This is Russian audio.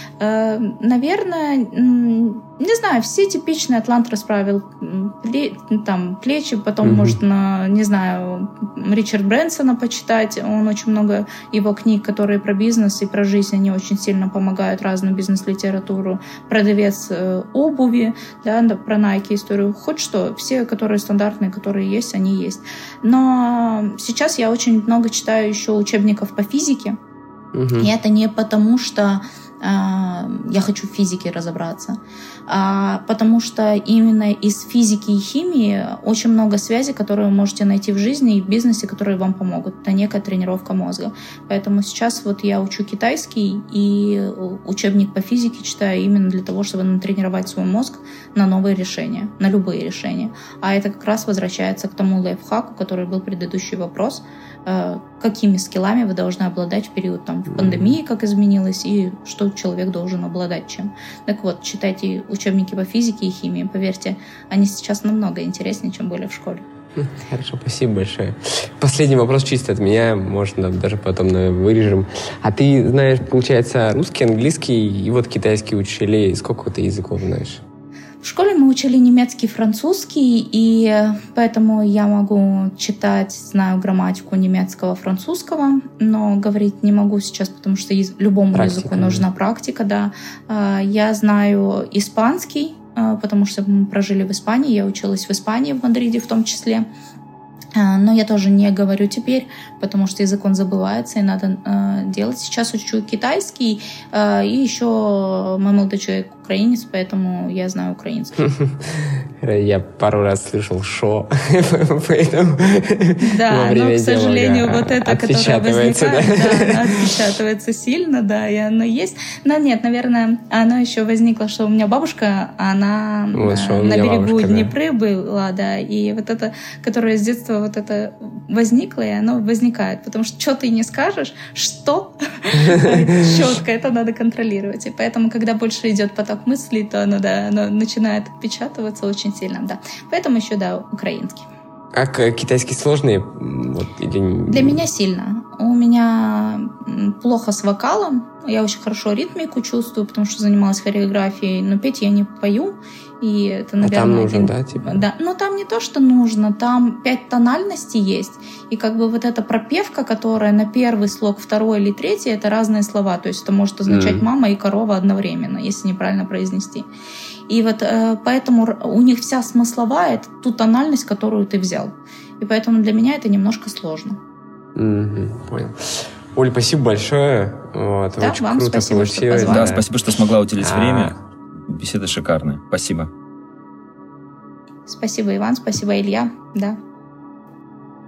А, наверное, не знаю, все типичные Атлант расправил там плечи, потом, может, на, не знаю, Ричард Брэнсона почитать. Он очень много его книг, которые про бизнес и про жизнь, они очень сильно помогают разную бизнес-литературу. Продавец э, обуви, да, про Nike историю, хоть что, все, которые стандартные, которые есть, они есть. Но сейчас я очень много читаю еще учебников по физике, угу. и это не потому, что а, я хочу в физике разобраться, потому что именно из физики и химии очень много связей, которые вы можете найти в жизни и в бизнесе, которые вам помогут. Это некая тренировка мозга. Поэтому сейчас вот я учу китайский и учебник по физике читаю именно для того, чтобы натренировать свой мозг на новые решения, на любые решения. А это как раз возвращается к тому лайфхаку, который был предыдущий вопрос – Э, какими скиллами вы должны обладать в период там, в пандемии, как изменилось, и что человек должен обладать чем. Так вот, читайте учебники по физике и химии, поверьте, они сейчас намного интереснее, чем были в школе. Хм, хорошо, спасибо большое. Последний вопрос чисто от меня, можно даже потом вырежем. А ты знаешь, получается, русский, английский и вот китайский учили. Сколько ты языков знаешь? В школе мы учили немецкий, французский, и поэтому я могу читать, знаю грамматику немецкого, французского, но говорить не могу сейчас, потому что любому практика, языку нужна практика, да. А, я знаю испанский, а, потому что мы прожили в Испании, я училась в Испании, в Мадриде в том числе. А, но я тоже не говорю теперь, потому что язык он забывается, и надо э, делать. Сейчас учу китайский, э, и еще мой молодой человек украинец, поэтому я знаю украинский. Я пару раз слышал «шо», поэтому Да, но, к сожалению, вот это, которое возникает, да, отпечатывается сильно, да, и оно есть. Но нет, наверное, оно еще возникло, что у меня бабушка, она э, на берегу Днепры была, да, и вот это, которое с детства вот это возникло, и оно возникает, потому что что ты не скажешь, что четко, это надо контролировать. И поэтому, когда больше идет поток мыслей, то оно, да, оно начинает отпечатываться очень сильно, да. Поэтому еще, да, украинский. А китайский сложный? Вот, или... Для меня сильно. У меня плохо с вокалом. Я очень хорошо ритмику чувствую, потому что занималась хореографией, но петь я не пою. И это, наверное, а там нужно, один... да, типа? Да, но там не то, что нужно, там пять тональностей есть, и как бы вот эта пропевка, которая на первый слог, второй или третий, это разные слова, то есть это может означать mm. мама и корова одновременно, если неправильно произнести. И вот э, поэтому у них вся смысловая это ту тональность, которую ты взял. И поэтому для меня это немножко сложно. Mm-hmm, понял. Оль, спасибо большое. Вот, да, очень вам круто спасибо, получилось. Что да, спасибо, что смогла уделить а... время. Беседа шикарная. Спасибо. Спасибо, Иван. Спасибо, Илья. Да.